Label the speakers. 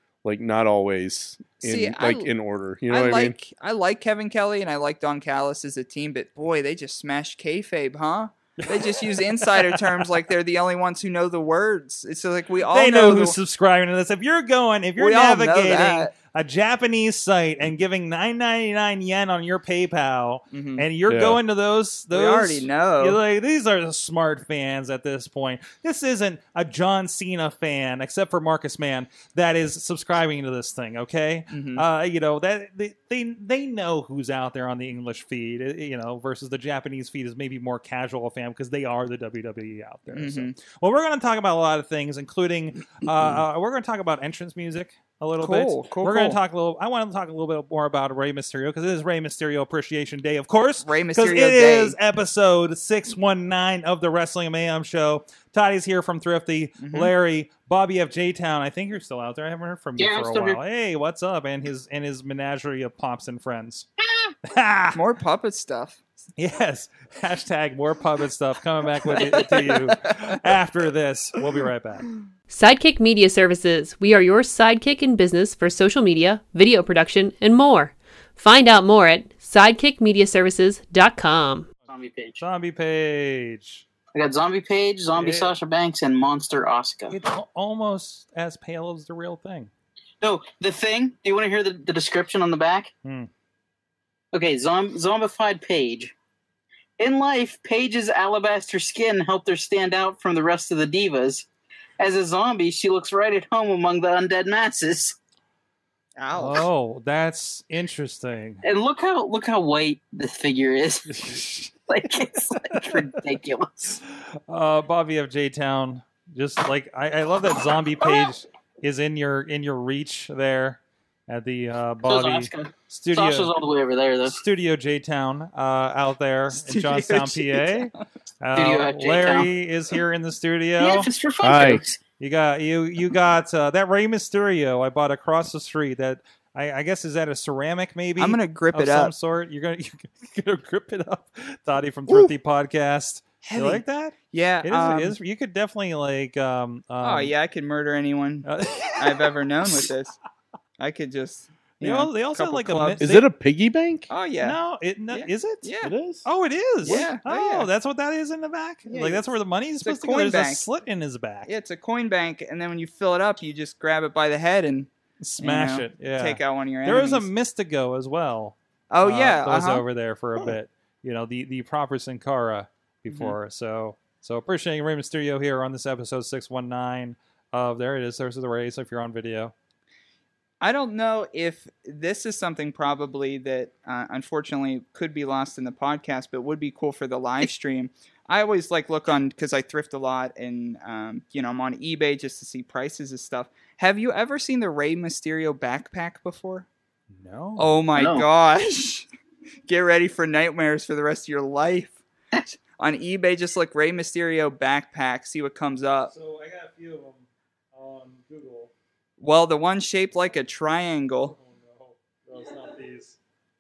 Speaker 1: like not always in
Speaker 2: See, I-
Speaker 1: like in order. You know
Speaker 2: I
Speaker 1: what I mean?
Speaker 2: like I like Kevin Kelly and I like Don Callis as a team, but boy, they just smash kayfabe, huh? They just use insider terms like they're the only ones who know the words. It's like we all
Speaker 3: they know,
Speaker 2: the-
Speaker 3: who's subscribing to this. If you're going, if you're
Speaker 2: we all know
Speaker 3: navigating
Speaker 2: that.
Speaker 3: a Japanese site and giving 9.99 yen on your PayPal,
Speaker 2: Mhm.
Speaker 3: and you're
Speaker 1: Yeah.
Speaker 3: going to those, those
Speaker 2: we already know.
Speaker 3: You're like these are the smart fans at this point. This isn't a John Cena fan, except for Marcus Mann, that is subscribing to this thing. Okay,
Speaker 2: Mhm.
Speaker 3: uh, you know that they, they they know who's out there on the English feed, eh, you know, versus the Japanese feed is maybe more casual fan because they are the WWE out there. So.
Speaker 2: Mhm.
Speaker 3: Well, we're going to talk about a lot of things, including uh, uh, we're going to talk about entrance music a little
Speaker 2: Cool,
Speaker 3: bit.
Speaker 2: cool,
Speaker 3: We're going
Speaker 2: cool.
Speaker 3: to talk a little. I want to talk a little bit more about Rey Mysterio because it is Rey Mysterio Appreciation Day, of course.
Speaker 2: Rey
Speaker 3: Because
Speaker 2: Mysterio
Speaker 3: it is
Speaker 2: Day.
Speaker 3: episode 619 of the Wrestling Mayhem Show. Toddy's here from Thrifty,
Speaker 2: Mhm.
Speaker 3: Larry, Bobby F. J Town. I think you're still out there. I haven't heard from you
Speaker 4: Yeah, I'm
Speaker 3: for a
Speaker 4: still here.
Speaker 3: while. Hey, what's up? And his and his menagerie of pops and friends.
Speaker 4: Ah!
Speaker 2: More puppet stuff.
Speaker 3: yes. Hashtag more puppet stuff coming back with it to you after this. We'll be right back.
Speaker 5: Sidekick Media Services. We are your sidekick in business for social media, video production, and more. Find out more at sidekickmediaservices.com.
Speaker 4: Zombie page.
Speaker 3: Zombie Page.
Speaker 4: I got zombie page, zombie
Speaker 3: Yeah.
Speaker 4: Sasha Banks, and monster Oscar.
Speaker 3: It's al- almost as pale as the real thing.
Speaker 4: No, the thing. Do you want to hear the, the description on the back?
Speaker 3: Hmm.
Speaker 4: Okay, zom- zombified Paige. In life, Paige's alabaster skin helped her stand out from the rest of the divas. As a zombie, she looks right at home among the undead masses.
Speaker 2: Ouch.
Speaker 3: Oh, that's interesting.
Speaker 4: And look how look how white this figure is. like it's like ridiculous.
Speaker 3: Uh, Bobby of J Town, just like I, I love that zombie
Speaker 4: Oh,
Speaker 3: page is in your in your reach there at the uh,
Speaker 4: So's
Speaker 3: Bobby
Speaker 4: Asuka. Sasha's
Speaker 3: studio
Speaker 4: all the way over there though.
Speaker 3: studio J Town uh, out there in
Speaker 2: Studio
Speaker 3: Johnstown,
Speaker 2: J-Town.
Speaker 3: PA.
Speaker 4: Studio
Speaker 3: Uh,
Speaker 4: at J-Town.
Speaker 3: Larry is here in the studio.
Speaker 4: Yeah, just for fun.
Speaker 1: Hi.
Speaker 4: folks.
Speaker 3: You got you you got uh, that Rey Mysterio I bought across the street. That I, I guess is that a ceramic maybe.
Speaker 2: I'm gonna grip
Speaker 3: of
Speaker 2: it
Speaker 3: some
Speaker 2: up.
Speaker 3: sort. You're gonna you're gonna grip it up. Thoughty from Thrifty Podcast.
Speaker 2: Heavy.
Speaker 3: You like that?
Speaker 2: yeah.
Speaker 3: It is,
Speaker 2: um,
Speaker 3: it is. You could definitely like. Um,
Speaker 2: Oh
Speaker 3: um,
Speaker 2: yeah, I could murder anyone
Speaker 3: uh,
Speaker 2: I've ever known with this. I could just. You
Speaker 3: They
Speaker 2: know,
Speaker 3: al- they also
Speaker 2: couple
Speaker 3: like a
Speaker 2: clubs.
Speaker 3: mi-
Speaker 1: Is it a piggy bank?
Speaker 2: Oh yeah.
Speaker 3: No, it no,
Speaker 2: Yeah.
Speaker 3: is it?
Speaker 2: Yeah.
Speaker 1: It is.
Speaker 3: Oh, it is.
Speaker 2: Yeah. Oh,
Speaker 3: Oh,
Speaker 2: yeah.
Speaker 3: that's what that is in the back.
Speaker 2: Yeah,
Speaker 3: like that's
Speaker 2: it's-
Speaker 3: where the money is
Speaker 2: it's a
Speaker 3: supposed to go.
Speaker 2: coin
Speaker 3: There's a
Speaker 2: bank.
Speaker 3: slit in his back.
Speaker 2: Yeah, it's a coin bank, and then when you fill it up, you just grab it by the head and
Speaker 3: Smash
Speaker 2: you know,
Speaker 3: it. Yeah.
Speaker 2: take out one of your
Speaker 3: there was
Speaker 2: enemies.
Speaker 3: a Mystigo as well.
Speaker 2: oh
Speaker 3: uh,
Speaker 2: yeah,
Speaker 3: that was
Speaker 2: uh-huh.
Speaker 3: over there for a bit. You know, the the proper Sin Cara
Speaker 2: Mm-hmm.
Speaker 3: before. So so appreciating Rey Mysterio here on this episode six one nine of there it is, Source of the Race. If you're on video,
Speaker 2: I don't know if this is something probably that uh, unfortunately could be lost in the podcast, but would be cool for the live stream. I always like look on because I thrift a lot, and um, you know I'm on eBay just to see prices and stuff. Have you ever seen the Rey Mysterio backpack before?
Speaker 3: no,
Speaker 2: Oh my
Speaker 4: No.
Speaker 2: gosh! Get ready for nightmares for the rest of your life. on eBay, just look Rey Mysterio backpack, see what comes up.
Speaker 3: so I got a few of them on Google.
Speaker 2: Well, the one shaped like a triangle.
Speaker 3: Oh no, no, it's not these.